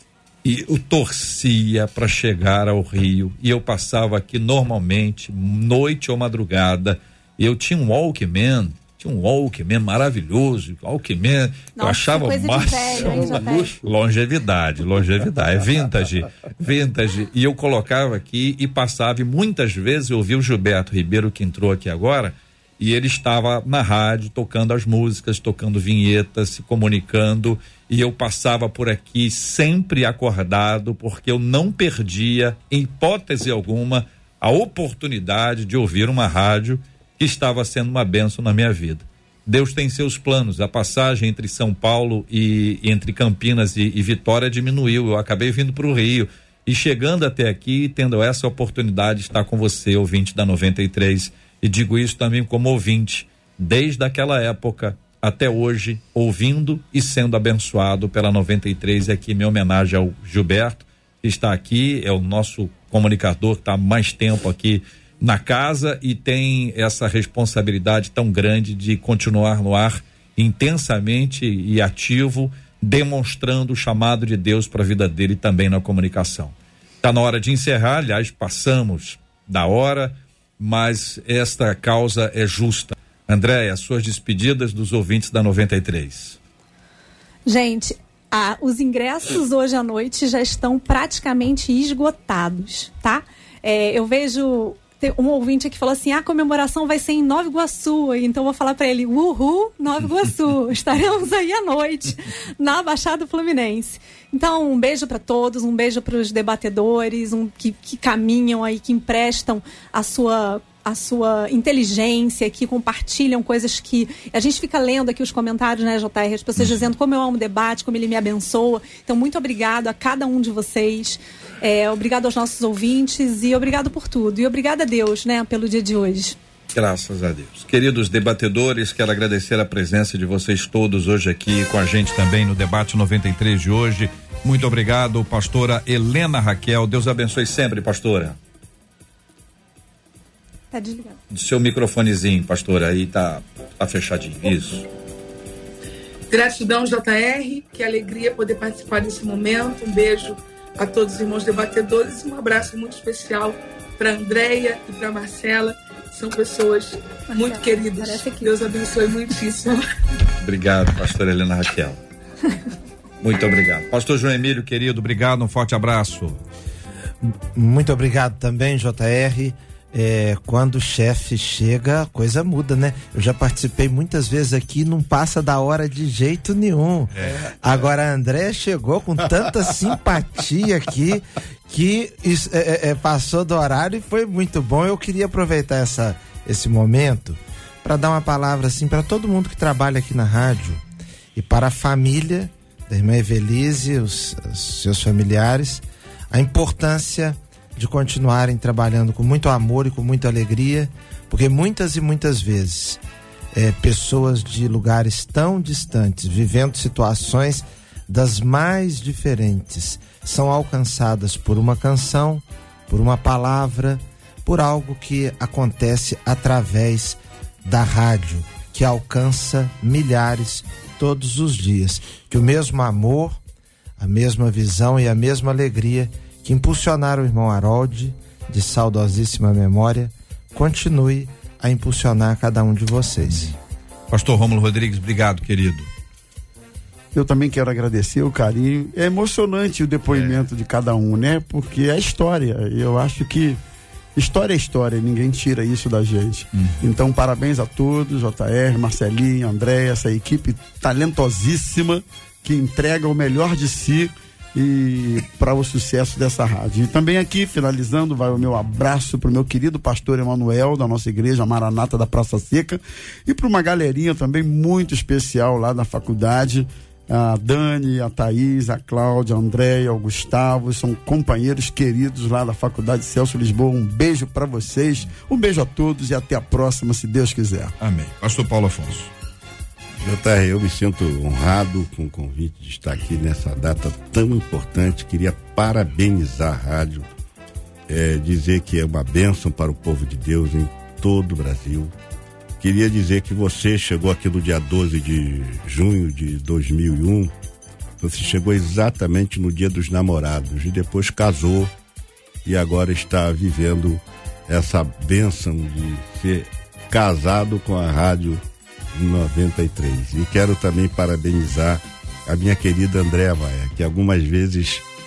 E eu torcia para chegar ao Rio e eu passava aqui normalmente, noite ou madrugada. Eu tinha um Walkman tinha um Walkman maravilhoso, Walkman, eu achava o máximo. longevidade, longevidade, é vintage, vintage. E eu colocava aqui e passava, e muitas vezes eu ouvi o Gilberto Ribeiro, que entrou aqui agora, e ele estava na rádio tocando as músicas, tocando vinhetas, se comunicando, e eu passava por aqui sempre acordado, porque eu não perdia, em hipótese alguma, a oportunidade de ouvir uma rádio estava sendo uma benção na minha vida. Deus tem seus planos. A passagem entre São Paulo e entre Campinas e, e Vitória diminuiu. Eu acabei vindo para o Rio e chegando até aqui, tendo essa oportunidade de estar com você, ouvinte da 93, e digo isso também como ouvinte, desde aquela época até hoje, ouvindo e sendo abençoado pela 93. E aqui minha homenagem ao Gilberto, que está aqui, é o nosso comunicador que está mais tempo aqui na casa e tem essa responsabilidade tão grande de continuar no ar intensamente e ativo, demonstrando o chamado de Deus para a vida dele também na comunicação. Está na hora de encerrar, aliás, passamos da hora, mas esta causa é justa. Andréia, suas despedidas dos ouvintes da 93. Gente, ah, os ingressos hoje à noite já estão praticamente esgotados, tá? É, eu vejo um ouvinte aqui falou assim: a comemoração vai ser em Nova Iguaçu. Então eu vou falar para ele: uhul, Nova Iguaçu. Estaremos aí à noite, na Baixada Fluminense. Então, um beijo para todos, um beijo para os debatedores um, que, que caminham aí, que emprestam a sua a sua inteligência, que compartilham coisas que. A gente fica lendo aqui os comentários, né, JR? As pessoas dizendo como eu amo debate, como ele me abençoa. Então, muito obrigado a cada um de vocês. É, obrigado aos nossos ouvintes e obrigado por tudo. E obrigado a Deus, né, pelo dia de hoje. Graças a Deus. Queridos debatedores, quero agradecer a presença de vocês todos hoje aqui com a gente também no debate 93 de hoje. Muito obrigado, pastora Helena Raquel. Deus abençoe sempre, pastora. Tá desligado. Seu microfonezinho, pastora, aí tá, tá fechadinho. Isso. Gratidão, JR. Que alegria poder participar desse momento. Um beijo a todos os irmãos debatedores e um abraço muito especial para Andréia e para Marcela. São pessoas Marcela, muito queridas. Deus abençoe muitíssimo. Obrigado, pastora Helena Raquel. Muito obrigado. Pastor João Emílio, querido, obrigado, um forte abraço. Muito obrigado também, JR é, quando o chefe chega, a coisa muda, né? Eu já participei muitas vezes aqui, não passa da hora de jeito nenhum. É, Agora a André chegou com tanta simpatia aqui que isso, é, é, é, passou do horário e foi muito bom. Eu queria aproveitar essa, esse momento para dar uma palavra assim para todo mundo que trabalha aqui na rádio e para a família da irmã Evelise, os, os seus familiares, a importância de continuarem trabalhando com muito amor e com muita alegria, porque muitas e muitas vezes é, pessoas de lugares tão distantes, vivendo situações das mais diferentes, são alcançadas por uma canção, por uma palavra, por algo que acontece através da rádio, que alcança milhares todos os dias. Que o mesmo amor, a mesma visão e a mesma alegria que impulsionaram o irmão Harold, de saudosíssima memória, continue a impulsionar cada um de vocês. Pastor Rômulo Rodrigues, obrigado, querido. Eu também quero agradecer o carinho. É emocionante o depoimento é. de cada um, né? Porque é história. Eu acho que história é história, ninguém tira isso da gente. Hum. Então, parabéns a todos, JR, Marcelinho, André, essa equipe talentosíssima que entrega o melhor de si e para o sucesso dessa rádio. E também aqui, finalizando, vai o meu abraço para o meu querido pastor Emanuel, da nossa igreja Maranata da Praça Seca, e para uma galerinha também muito especial lá da faculdade. A Dani, a Thaís, a Cláudia, a Andréia, o Gustavo, são companheiros queridos lá da Faculdade Celso Lisboa. Um beijo para vocês, um beijo a todos e até a próxima, se Deus quiser. Amém. Pastor Paulo Afonso. JR, eu me sinto honrado com o convite de estar aqui nessa data tão importante. Queria parabenizar a rádio, é, dizer que é uma bênção para o povo de Deus em todo o Brasil. Queria dizer que você chegou aqui no dia 12 de junho de 2001. Você chegou exatamente no dia dos namorados e depois casou e agora está vivendo essa bênção de ser casado com a rádio 93. E quero também parabenizar a minha querida Andréa Maia, que algumas vezes